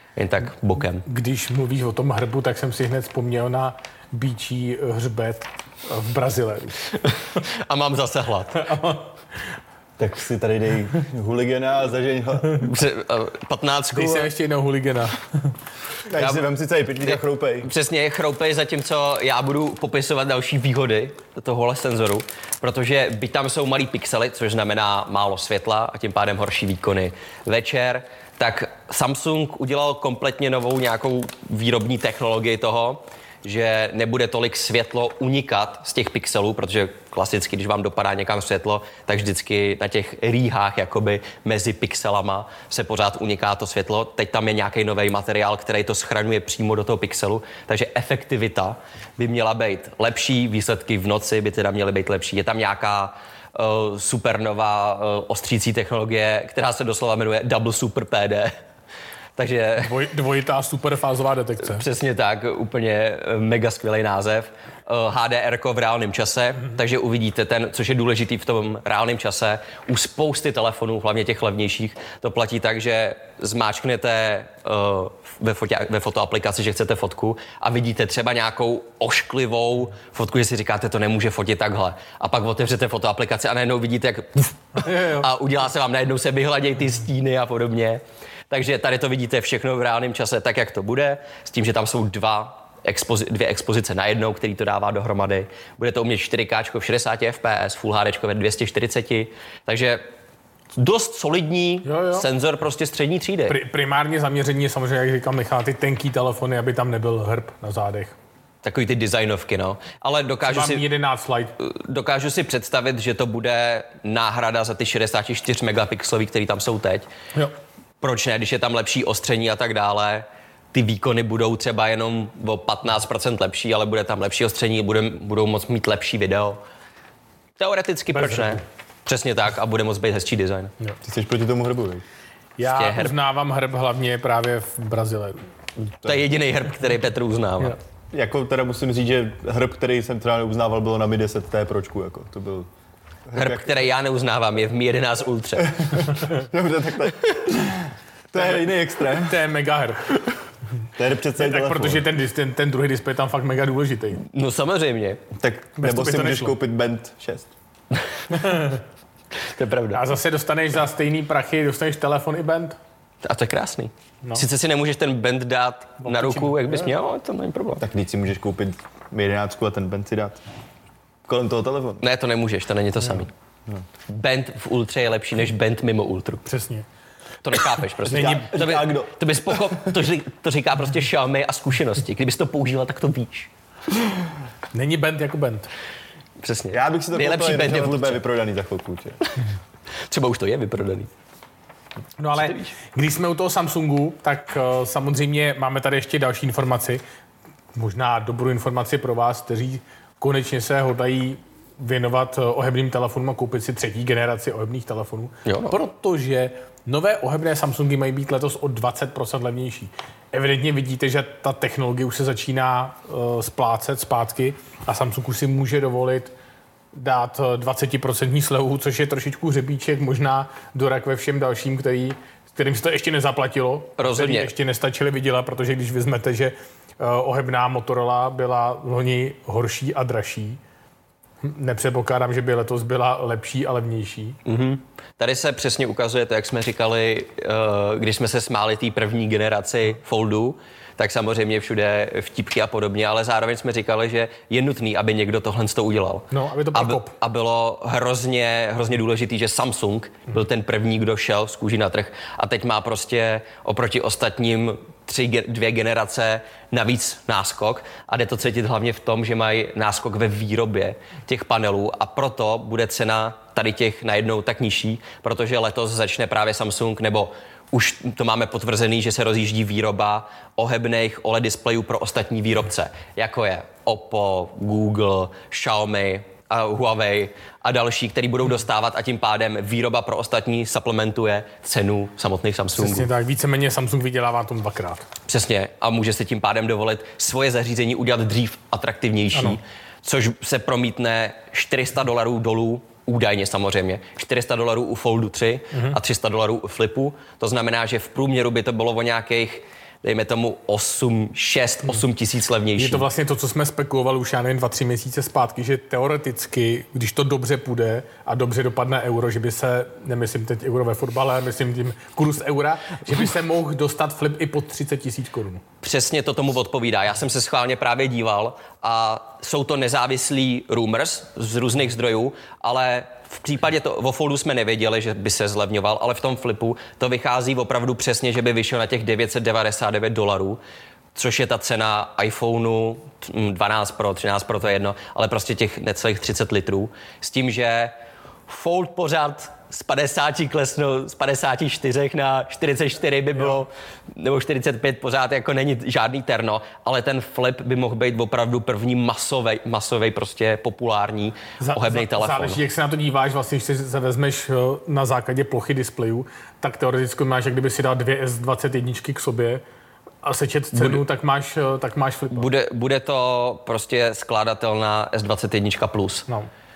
Jen tak bokem. Když mluvíš o tom hrbu, tak jsem si hned vzpomněl na bíčí hřbet v Brazílii. A mám zase hlad. Tak si tady dej huligena a zažeň ho. Pře- eh, 15. Dej jsem ještě jednou huligena. Tak si vem si celý pitlík a chroupej. Přesně, chroupej, zatímco já budu popisovat další výhody tohohle senzoru, protože byť tam jsou malý pixely, což znamená málo světla a tím pádem horší výkony večer, tak Samsung udělal kompletně novou nějakou výrobní technologii toho, že nebude tolik světlo unikat z těch pixelů, protože klasicky, když vám dopadá někam světlo, tak vždycky na těch rýhách jakoby mezi pixelama se pořád uniká to světlo. Teď tam je nějaký nový materiál, který to schraňuje přímo do toho pixelu, takže efektivita by měla být lepší, výsledky v noci by teda měly být lepší. Je tam nějaká eh, supernová eh, ostřící technologie, která se doslova jmenuje Double Super PD. Takže Dvoj, dvojitá superfázová detekce. Přesně tak, úplně eh, mega skvělý název. Eh, HDR v reálném čase, takže uvidíte ten, což je důležitý v tom reálném čase. U spousty telefonů, hlavně těch levnějších, to platí tak, že zmáčknete eh, ve, fotě, ve fotoaplikaci, že chcete fotku a vidíte třeba nějakou ošklivou fotku, že si říkáte, to nemůže fotit takhle. A pak otevřete fotoaplikaci a najednou vidíte, jak puf, jo. a udělá se vám najednou se vyhladějí ty stíny a podobně. Takže tady to vidíte všechno v reálném čase, tak jak to bude, s tím, že tam jsou dva expozi- dvě expozice na jednou, který to dává dohromady. Bude to umět 4K v 60 fps, Full HD ve 240, takže dost solidní Jo, jo. senzor prostě střední třídy. Pri, primárně zaměření je samozřejmě, jak říkal Michal, na ty tenký telefony, aby tam nebyl hrb na zádech. Takový ty designovky, no. Ale dokážu Mám si... 11 slide. dokážu si představit, že to bude náhrada za ty 64 megapixelový, které tam jsou teď. Jo. Proč ne, když je tam lepší ostření a tak dále, ty výkony budou třeba jenom o 15% lepší, ale bude tam lepší ostření, budou, budou moc mít lepší video. Teoreticky proč ne? Přesně tak a bude moc být hezčí design. Ty jsi proti tomu hrbu, viď? Já Prostě herb. uznávám hrb hlavně právě v Brazílii. To je jediný herb, který Petr uznává. Jo. Jako teda musím říct, že hrb, který jsem třeba neuznával, bylo na Mi 10T pročku, jako to byl... Herb, který já neuznávám, je v Mi 11 Ultra. Dobře, takhle. To je jiný extrém. To je mega hrb. To je přece Tak telefon. protože ten, dis- ten, ten druhý displej je tam fakt mega důležitý. No samozřejmě, Tak Bez nebo toho by si to můžeš nešlo. koupit Band 6. to je pravda. A zase dostaneš za stejný prachy, dostaneš telefon i band. A to je krásný. No. Sice si nemůžeš ten band dát na ruku, jak bys měl, ale to není problém. Tak víc si můžeš koupit Mi 11 a ten Band si dát. Kolem toho telefonu. Ne, to nemůžeš, to není to samý. Band v ultře je lepší než band mimo ultru. Přesně. To nechápeš prostě. Není- to, by, říká kdo. to, bys pochop, to, ři- to říká prostě šalmy a zkušenosti. Kdybys to používal, tak to víš. Není band jako band. Přesně. Já bych si to Nejlepší koupil, band je jenže v to bude ultře. vyprodaný za chvilku. tě. Třeba už to je vyprodaný. No ale když jsme u toho Samsungu, tak eh, samozřejmě máme tady ještě další informaci. Možná dobrou informaci pro vás, kteří konečně se hodlají věnovat eh, ohebným telefonům a koupit si třetí generaci ohebných telefonů. Jo, no. Protože nové ohebné Samsungy mají být letos o 20% levnější. Evidentně vidíte, že ta technologie už se začíná eh, splácet zpátky a Samsung už si může dovolit dát eh, 20% slevu, což je trošičku hřebíček možná do rakve všem dalším, který, kterým se to ještě nezaplatilo. Rozhodně. Který ještě nestačili vydělat, protože když vezmete, že eh, ohebná Motorola byla loni horší a dražší, hm, nepředpokládám, že by letos byla lepší a levnější. Tady se přesně ukazuje to, jak jsme říkali, eh, když jsme se smáli té první generaci Foldu, tak samozřejmě všude vtipky a podobně, ale zároveň jsme říkali, že je nutný, aby někdo tohle to udělal. No, aby to a, b- prokop. a bylo hrozně, hrozně důležitý, že Samsung byl ten první, kdo šel z kůži na trh a teď má prostě oproti ostatním tři, ge- dvě generace navíc náskok a jde to cítit hlavně v tom, že mají náskok ve výrobě těch panelů a proto bude cena tady těch najednou tak nižší, protože letos začne právě Samsung nebo už to máme potvrzený, že se rozjíždí výroba ohebných OLED displejů pro ostatní výrobce, jako je Oppo, Google, Xiaomi, a Huawei a další, který budou dostávat a tím pádem výroba pro ostatní suplementuje cenu samotných Samsungů. Přesně tak, víceméně Samsung vydělává na tom dvakrát. Přesně. A může se tím pádem dovolit svoje zařízení udělat dřív atraktivnější, ano. což se promítne 400 dolarů dolů, údajně samozřejmě, 400 dolarů u Foldu 3 mhm. a 300 dolarů u Flipu. To znamená, že v průměru by to bylo o nějakých dejme tomu 8, 6, 8 tisíc levnější. Je to vlastně to, co jsme spekulovali už, já nevím, dva, tři měsíce zpátky, že teoreticky, když to dobře půjde a dobře dopadne euro, že by se, nemyslím teď euro ve fotbale, ale myslím tím kurz eura, že by se mohl dostat flip i pod 30 tisíc korun. Přesně to tomu odpovídá. Já jsem se schválně právě díval a jsou to nezávislí rumors z různých zdrojů, ale v případě to, o Foldu jsme nevěděli, že by se zlevňoval, ale v tom flipu to vychází opravdu přesně, že by vyšel na těch 999 dolarů, což je ta cena iPhoneu mm, 12 Pro, 13 Pro, to je jedno, ale prostě těch necelých 30 litrů, s tím, že Fold pořád z 50 klesnul, z 54 na 44 by bylo, nebo 45 pořád jako není žádný terno, ale ten flip by mohl být opravdu první masový, masový prostě populární ohebný telefon. Záleží, jak se na to díváš, vlastně, když si se vezmeš eh, na základě plochy displejů, tak teoreticky máš, jak kdyby si dal dvě S21 k sobě a sečet cenu, tak máš, eh, tak máš flip. Bude, bude to prostě skládatelná S21 plus. No.